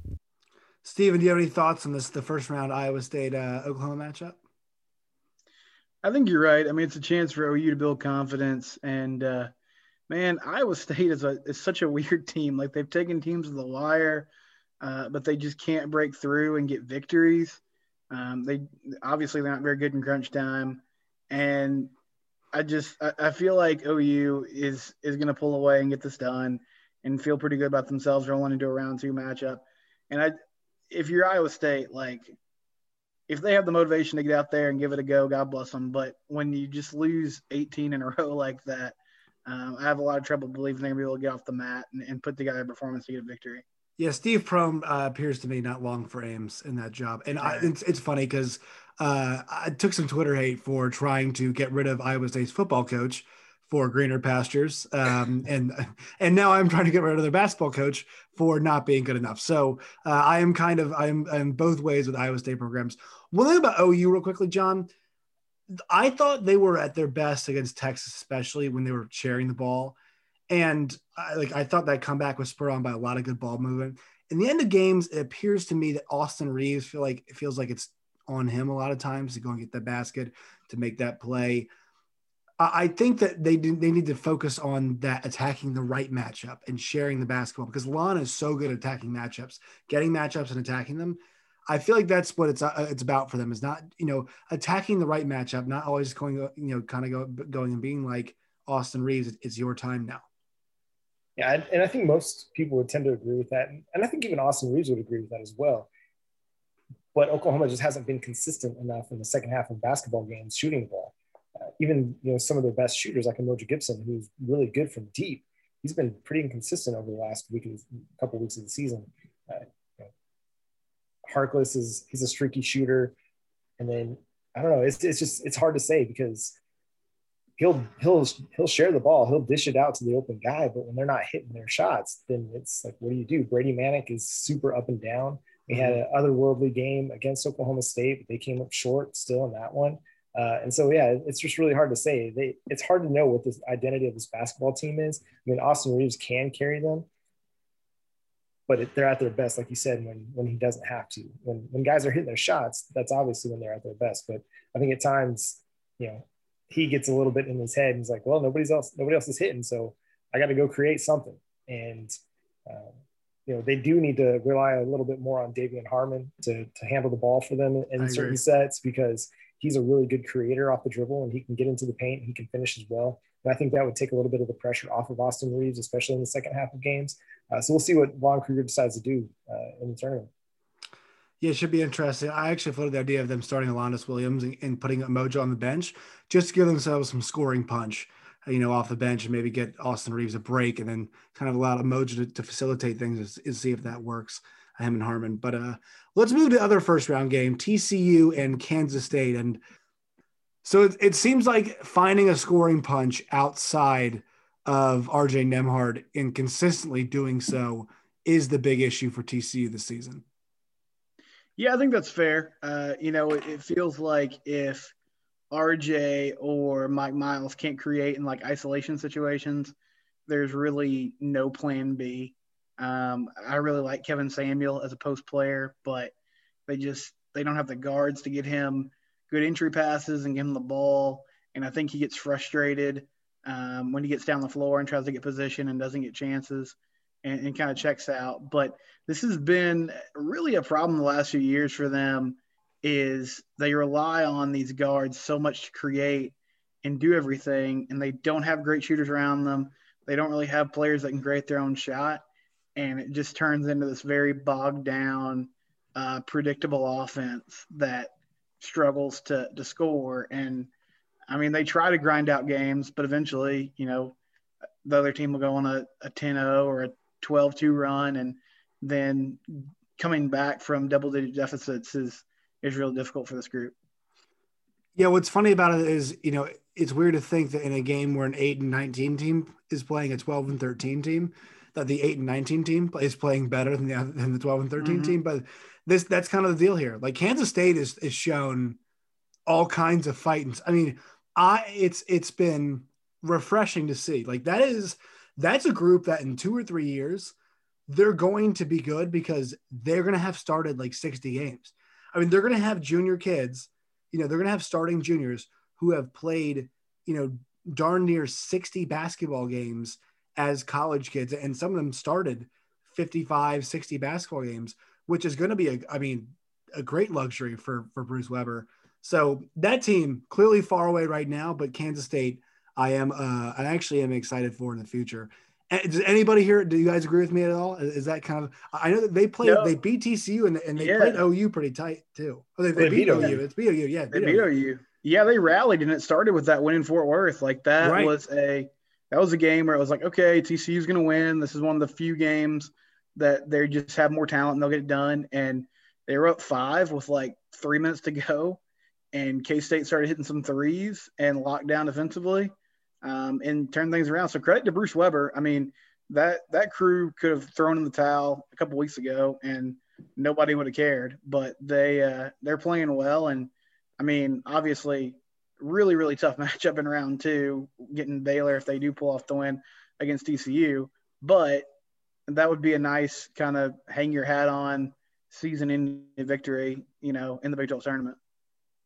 Steven, do you have any thoughts on this, the first round Iowa State uh, Oklahoma matchup? I think you're right. I mean, it's a chance for OU to build confidence. And uh, man, Iowa State is a is such a weird team. Like they've taken teams to the wire, uh, but they just can't break through and get victories. Um, they obviously they're not very good in crunch time and I just I, I feel like OU is is going to pull away and get this done and feel pretty good about themselves rolling into a round two matchup. And I, if you're Iowa State, like if they have the motivation to get out there and give it a go, God bless them. But when you just lose 18 in a row like that, um, I have a lot of trouble believing they're going to be able to get off the mat and, and put together a performance to get a victory. Yeah, Steve Prohm uh, appears to me not long for Ames in that job, and I, it's it's funny because uh, I took some Twitter hate for trying to get rid of Iowa State's football coach for greener pastures, um, and and now I'm trying to get rid of their basketball coach for not being good enough. So uh, I am kind of I'm, I'm both ways with Iowa State programs. One thing about OU, real quickly, John. I thought they were at their best against Texas, especially when they were sharing the ball. And I, like I thought that comeback was spurred on by a lot of good ball movement. In the end of games, it appears to me that Austin Reaves feel like it feels like it's on him a lot of times to go and get the basket to make that play. I think that they they need to focus on that attacking the right matchup and sharing the basketball because Lon is so good at attacking matchups, getting matchups and attacking them. I feel like that's what it's uh, it's about for them is not you know attacking the right matchup, not always going you know kind of go, going and being like Austin Reaves, It's your time now. Yeah, and I think most people would tend to agree with that, and I think even Austin Reaves would agree with that as well. But Oklahoma just hasn't been consistent enough in the second half of basketball games shooting the ball. Uh, even you know some of their best shooters, like Umoja Gibson, who's really good from deep, he's been pretty inconsistent over the last week, of, couple weeks of the season. Uh, you know, Harkless is he's a streaky shooter, and then I don't know. It's it's just it's hard to say because he'll he'll he'll share the ball, he'll dish it out to the open guy, but when they're not hitting their shots, then it's like, what do you do? Brady Manek is super up and down. We had mm-hmm. an otherworldly game against Oklahoma State, but they came up short still in that one. Uh, and so, yeah, it's just really hard to say. They, it's hard to know what the identity of this basketball team is. I mean, Austin Reaves can carry them, but it, they're at their best, like you said, when when he doesn't have to. When when guys are hitting their shots, that's obviously when they're at their best. But I think at times, you know, he gets a little bit in his head. And he's like, well, nobody's else, nobody else is hitting, so I got to go create something. And uh, you know, they do need to rely a little bit more on De'Vion Harmon to to handle the ball for them in certain sets because he's a really good creator off the dribble and he can get into the paint. He can finish as well. And I think that would take a little bit of the pressure off of Austin Reaves, especially in the second half of games. Uh, so we'll see what Lon Kruger decides to do uh, in the tournament. Yeah, it should be interesting. I actually floated the idea of them starting Alondes Williams and, and putting Mojo on the bench just to give themselves some scoring punch, you know, off the bench and maybe get Austin Reaves a break and then kind of allow Mojo to, to facilitate things and see if that works him and Harmon. But uh, let's move to other first round game, TCU and Kansas State. And so it, it seems like finding a scoring punch outside of RJ Nembhard and consistently doing so is the big issue for TCU this season. Yeah, I think that's fair. Uh, you know, it, it feels like if RJ or Mike Miles can't create in like isolation situations, there's really no plan B. Um, I really like Kevin Samuel as a post player, but they just they don't have the guards to get him good entry passes and give him the ball. And I think he gets frustrated um, when he gets down the floor and tries to get position and doesn't get chances and, and kind of checks out. But this has been really a problem the last few years for them is they rely on these guards so much to create and do everything, and they don't have great shooters around them. They don't really have players that can create their own shot and it just turns into this very bogged down, uh, predictable offense that struggles to to score. And I mean, they try to grind out games, but eventually, you know, the other team will go on a, a 10-0 or a 12-2 run, and then coming back from double-digit deficits is is real difficult for this group. Yeah, what's funny about it is, you know, it's weird to think that in a game where an 8 and 19 team is playing a 12 and 13 team, that the eight and 19 team is playing better than the than the 12 and 13 mm-hmm. team. But this that's kind of the deal here. Like Kansas State is is shown all kinds of fights. I mean, I it's it's been refreshing to see. Like that is that's a group that in two or three years they're going to be good because they're going to have started like 60 games. I mean, they're going to have junior kids, you know, they're going to have starting juniors who have played, you know, darn near 60 basketball games as college kids, and some of them started 55, 60 basketball games, which is going to be a, I mean, a great luxury for for Bruce Weber. So that team clearly far away right now, but Kansas State, I am, uh, I actually am excited for in the future. Does anybody here? Do you guys agree with me at all? Is that kind of? I know that they played. No. They beat TCU and, and they yeah. played OU pretty tight too. Oh, they, they, they beat, beat OU. It's beat OU. Yeah, they beat OU. OU. Yeah, they rallied and it started with that win in Fort Worth. Like that right. was a that was a game where it was like, okay, TCU's going to win. This is one of the few games that they just have more talent and they'll get it done. And they were up five with like three minutes to go. And K State started hitting some threes and locked down defensively um, and turned things around. So credit to Bruce Weber. I mean, that that crew could have thrown in the towel a couple weeks ago and nobody would have cared. But they uh, they're playing well, and I mean, obviously, really, really tough matchup in round two, getting Baylor if they do pull off the win against TCU. But that would be a nice kind of hang your hat on season ending victory, you know, in the Big 12 tournament.